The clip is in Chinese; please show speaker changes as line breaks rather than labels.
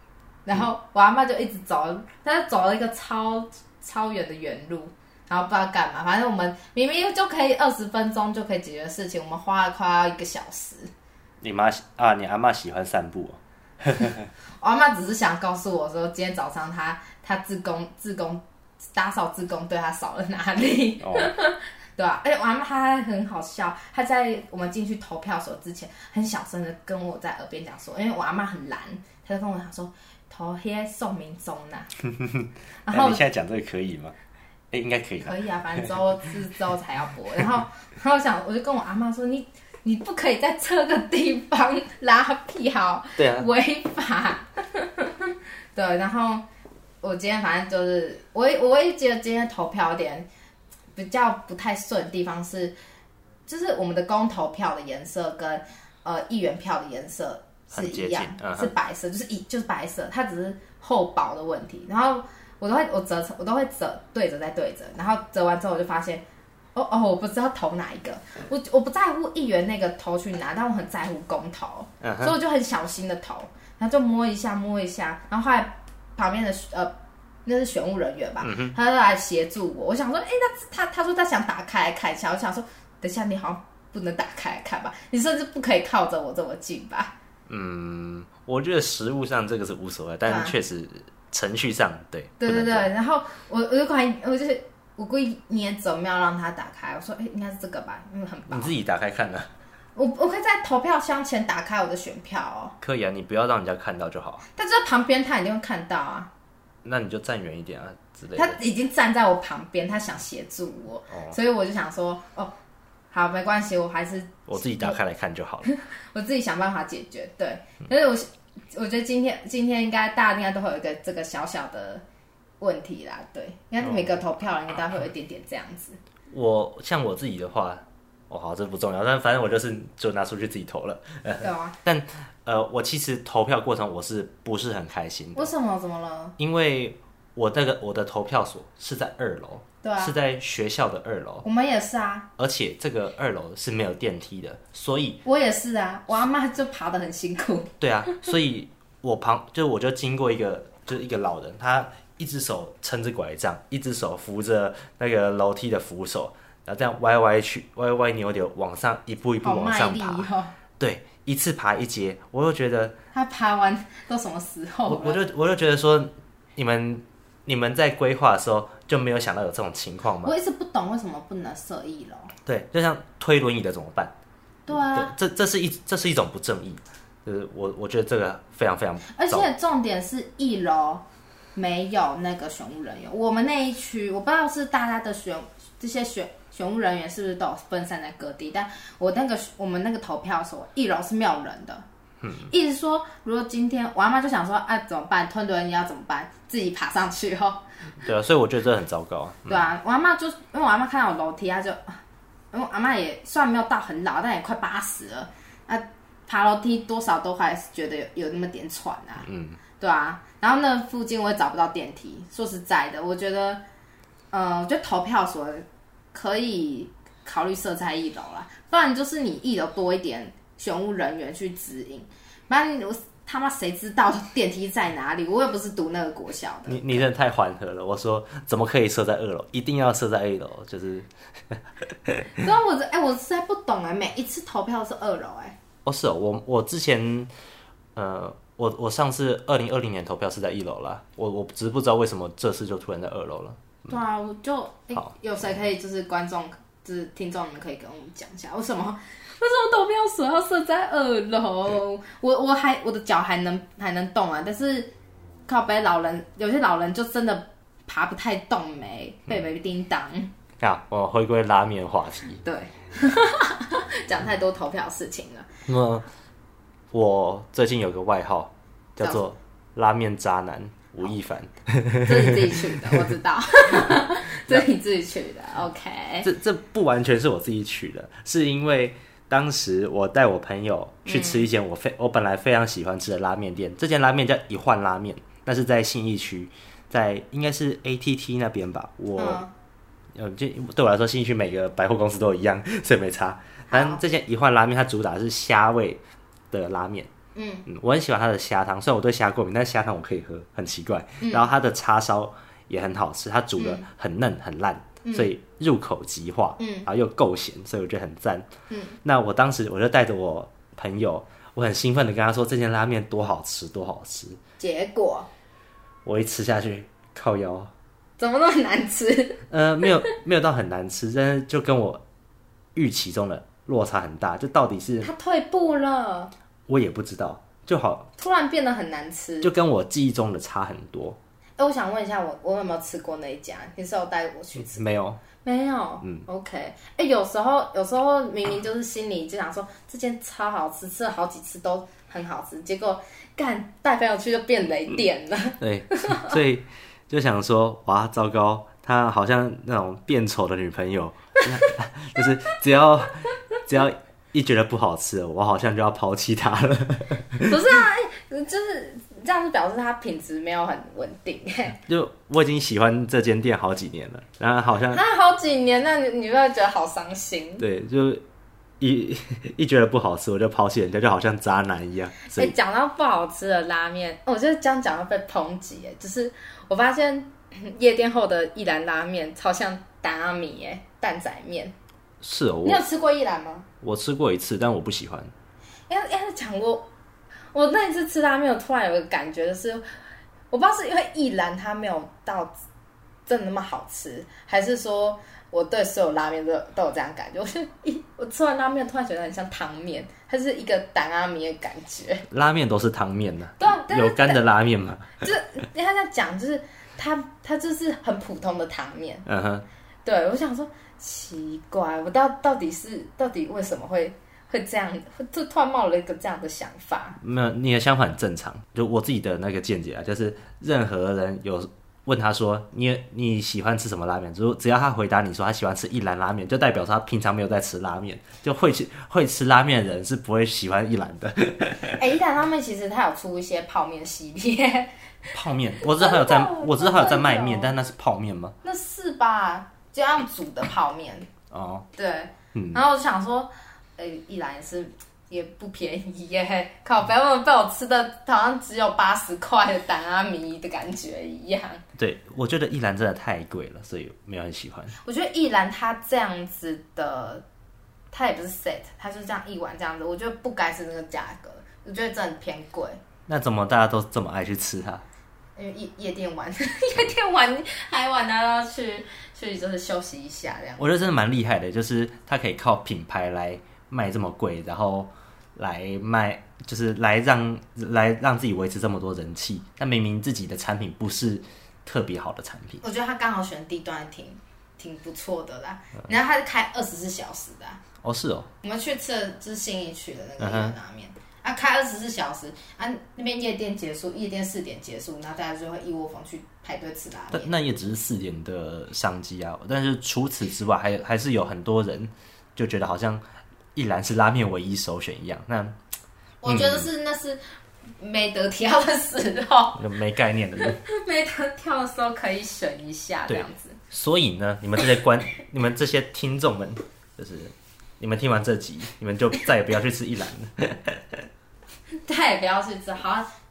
然后我阿妈就一直走，她就走了一个超超远的远路。然后不知道干嘛，反正我们明明就可以二十分钟就可以解决的事情，我们花了快要一个小时。
你妈喜啊，你阿妈喜欢散步、哦。
我阿妈只是想告诉我说，今天早上她她自工自工打扫自工对她扫了哪里，
哦，
对吧、啊？哎、我阿妈她还很好笑，她在我们进去投票所之前，很小声的跟我在耳边讲说，因为我阿妈很懒，她就跟我讲说投些宋明宗呐、然
哎
后
你现在讲这个可以吗？哎、应该可以吧？
可以啊，反正之后是之后才要播。然后，然后我想，我就跟我阿妈说，你你不可以在这个地方拉屁好，
对啊，
违法。对，然后我今天反正就是，我我会觉得今天投票有点比较不太顺的地方是，就是我们的公投票的颜色跟呃议员票的颜色是
很接
一样
近，嗯哼
是白色，就是一就是白色，它只是厚薄的问题。然后我都会我折成我都会折对折再对折，然后折完之后我就发现。哦哦，我不知道投哪一个，我我不在乎议员那个投去哪，但我很在乎公投。
嗯
所以我就很小心的投，然后就摸一下摸一下，然后后来旁边的呃那是选务人员
嗯
吧，他就来协助我。我想说，哎、那他他说他想打开来看一下，我想说，等一下你好像不能打开来看吧，你甚至不可以靠着我这么近吧。
嗯，我觉得食物上这个是无所谓，但
对啊
是确实程序上对，
对
不
对
能
对，
动
然后我我就怀疑，我就是我故意捏着没有让它打开，我说哎、应该是这个吧，因为很薄
你。自己打开看啊，
我我可以在投票箱前打开我的选票哦，
可以啊，你不要让人家看到就好，
但是旁边他一定会看到啊，
那你就站远一点啊之类
他
的。
已经站在我旁边，他想协助我，
哦，
所以我就想说哦，好没关系，我还是
我自己打开来看就好了。
我自己想办法解决。对，但是我是我觉得今天今天应该大家应该都会有一个这个小小的问题啦，对，
哦
应该每个投票人应该会有一点点这样 子。
我像我自己的话，哦好，这不重要，但反正我就是就拿出去自己投了。
对啊，
呃，我其实投票过程我是不是很开心的
为，什么？怎么了？
因为我那个我的投票所是在二楼，
对啊，
是在学校的二楼，
我们也是啊，
而且这个二楼是没有电梯的，所以
我也是啊，我阿妈就爬得很辛苦。
对啊，所以我旁就我就经过一个就是一个老人，他一只手撑着拐杖，一只手扶着那个楼梯的扶手，然后这样歪歪去歪歪扭扭往上一步一步
好
往
卖
上
力
爬，
哦！
对，一次爬一阶，我又觉得
他爬完都什么时候
我我
了？
就我就觉得说你们你们在规划的时候就没有想到有这种情况吗？
我一直不懂为什么不能设一楼。
对，就像推轮椅的怎么办？
对啊，
对，这这是一这是一种不正义，就是我我觉得这个非常非常
而
糟
且重点是一楼没有那个选务人员。我们那一区，我不知道是大家的选这些选选务人员是不是都有分散在各地，但我那个我们那个投票所一楼是没有人的。嗯，意思说，如果今天我阿妈就想说，啊，怎么办？吞轮椅要怎么办？自己爬上去哦。
对啊，所以我觉得这很糟糕啊。
对啊，我阿妈就因为我阿妈看到有楼梯，她就， 啊因为我阿妈也虽然没有到很老，但也快八十了，啊，爬楼梯多少都还是觉得有有那么点喘啊。嗯，对啊，然后那附近我也找不到电梯。说实在的，我觉得，呃，我觉得投票所可以考虑设在一楼啦，不然就是你一楼多一点选务人员去指引，不然我他妈谁知道电梯在哪里？我也不是读那个国小的。
你你真的太缓和了。我说怎么可以设在二楼？一定要设在一楼，就是
对啊，我这哎、我实在不懂哎、每一次投票是二楼哎、
哦是哦，我我之前呃，我我上次二零二零年投票是在一楼啦，我我只是不知道为什么这次就突然在二楼了。
对啊，我就哎、
嗯好
有谁可以就是观众就是听众，你们可以跟我们讲一下为什么 为什么投票所要设在二楼？我我还我的脚还能还能动啊，但是靠北老人有些老人就真的爬不太动没、
嗯
被没叮当，
啊，我回归拉面话题。
对， 讲太多投票事情了，
那么我最近有个外号叫做拉面渣男吴亦凡，
这是你自己取的，我知 道， 这是你自己取的，OK，
这这不完全是我自己取的，是因为当时我带我朋友去吃一间我非、我本来非常喜欢吃的拉面店，这间拉面叫一换拉面，那是在信义区，在应该是 ATT 那边吧。我、
嗯
呃，就对我来说，信义区每个百货公司都一样， 所以没差。但这间一换拉面它主打的是虾味的拉面。
嗯
嗯，我很喜欢它的虾汤，虽然我对虾过敏，但是虾汤我可以喝，很奇怪。然后它的叉烧也很好吃，它煮的很嫩很烂，所以入口即化，嗯，然后又够咸，所以我觉得很赞。嗯，那我当时我就带着我朋友，我很兴奋的跟他说这间拉面多好吃，多好吃。
结果
我一吃下去，靠腰，
怎么那么难吃？
呃，没有 没有到很难吃，但是就跟我预期中的落差很大，就到底是
它退步了，
我也不知道，就好
突然变得很难吃。
就跟我记忆中的差很多。
哎、我想问一下我，我有没有吃过那一家？你是有带我去吃？
没有，
没有。嗯，OK。哎、有时候有时候明明就是心里就想说这间超好吃，吃了好几次都很好吃，结果干带朋友去就变雷电了。
对， 所以就想说，哇，糟糕，他好像那种变丑的女朋友， 就是只要只要一觉得不好吃了，我好像就要抛弃他了。
不是啊，哎、 就是这样子表示它品质没有很稳定、 哎，
就我已经喜欢这间店好几年了，然后好像
那啊好几年，那你你会觉得好伤心。
对，就一 一觉得不好吃，我就抛弃人家，就好像渣男一样。所
哎，
以
讲、到不好吃的拉面，哦我觉得这样讲会被抨击哎，就是我发现嗯夜店后的一兰拉面超像达米哎，蛋仔面。
是哦，
你有
我
吃过一兰吗？
我吃过一次，但我不喜欢。
哎要要是讲我，我那一次吃拉面，我突然有个感觉，就是我不知道是因为一兰它没有到真的那么好吃，还是说我对所有拉面都有都有这样感觉。我是一我吃完拉面突然觉得很像汤面，它是一个胆阿米的感觉。
拉面都是汤面的，
对啊，但
有
是
干的拉面嘛？
就是 他在讲，就是它它就是很普通的汤面。
嗯哼，
对我想说奇怪，我到到底是到底为什么会会这样，会就突然冒了一个这样的想法。
没有，你的想法很正常。就我自己的那个见解啊，就是任何人有问他说你你喜欢吃什么拉面，如只要他回答你说他喜欢吃一兰拉面，就代表他平常没有在吃拉面。就会吃会吃拉面的人是不会喜欢一兰 的
哎、一兰他们其实它有出一些泡面系列，
泡面。 我知道他有在
真的，哦
我知道他有在卖
真的
面
有，
但那是泡面吗？
那是吧？就要煮的泡面，
哦，
对。
嗯
然后我就想说，呃、一兰也是也不便宜耶，靠，不要被我吃的好像只有八十块的胆阿米的感觉一样。
对，我觉得一兰真的太贵了，所以没有很喜欢。
我觉得一兰它这样子的，它也不是 set，它就这样一碗这样子，我觉得不该是那个价格，我觉得真的偏贵。
那怎么大家都这么爱去吃它？
因为夜夜店玩， 夜店玩还玩到要去去就是休息一下这样。
我觉得真的蛮厉害的，就是它可以靠品牌来卖这么贵，然后来卖，就是来让来让自己维持这么多人气。但明明自己的产品不是特别好的产品，
我觉得他刚好选地段挺挺不错的啦，然后他是开二十四小时的啊、
哦，是哦，
我们去吃的就是信义区的那个越南面。啊，开二十四小时啊！那边夜店结束，夜店四点结束，然后大家就会一窝蜂去排队吃拉
但
面。
那也只是四点的商机啊。但是除此之外，还还是有很多人就觉得好像一兰是拉面唯一首选一样，那
我觉得是那是没得挑的时候，
就没概念的人。
没得挑的时候可以选一下这
对
样子。
所以呢，你们这些观，你们这些听众们，就是你们听完这集，你们就再也不要去吃一兰了。
他也不要去吃，好，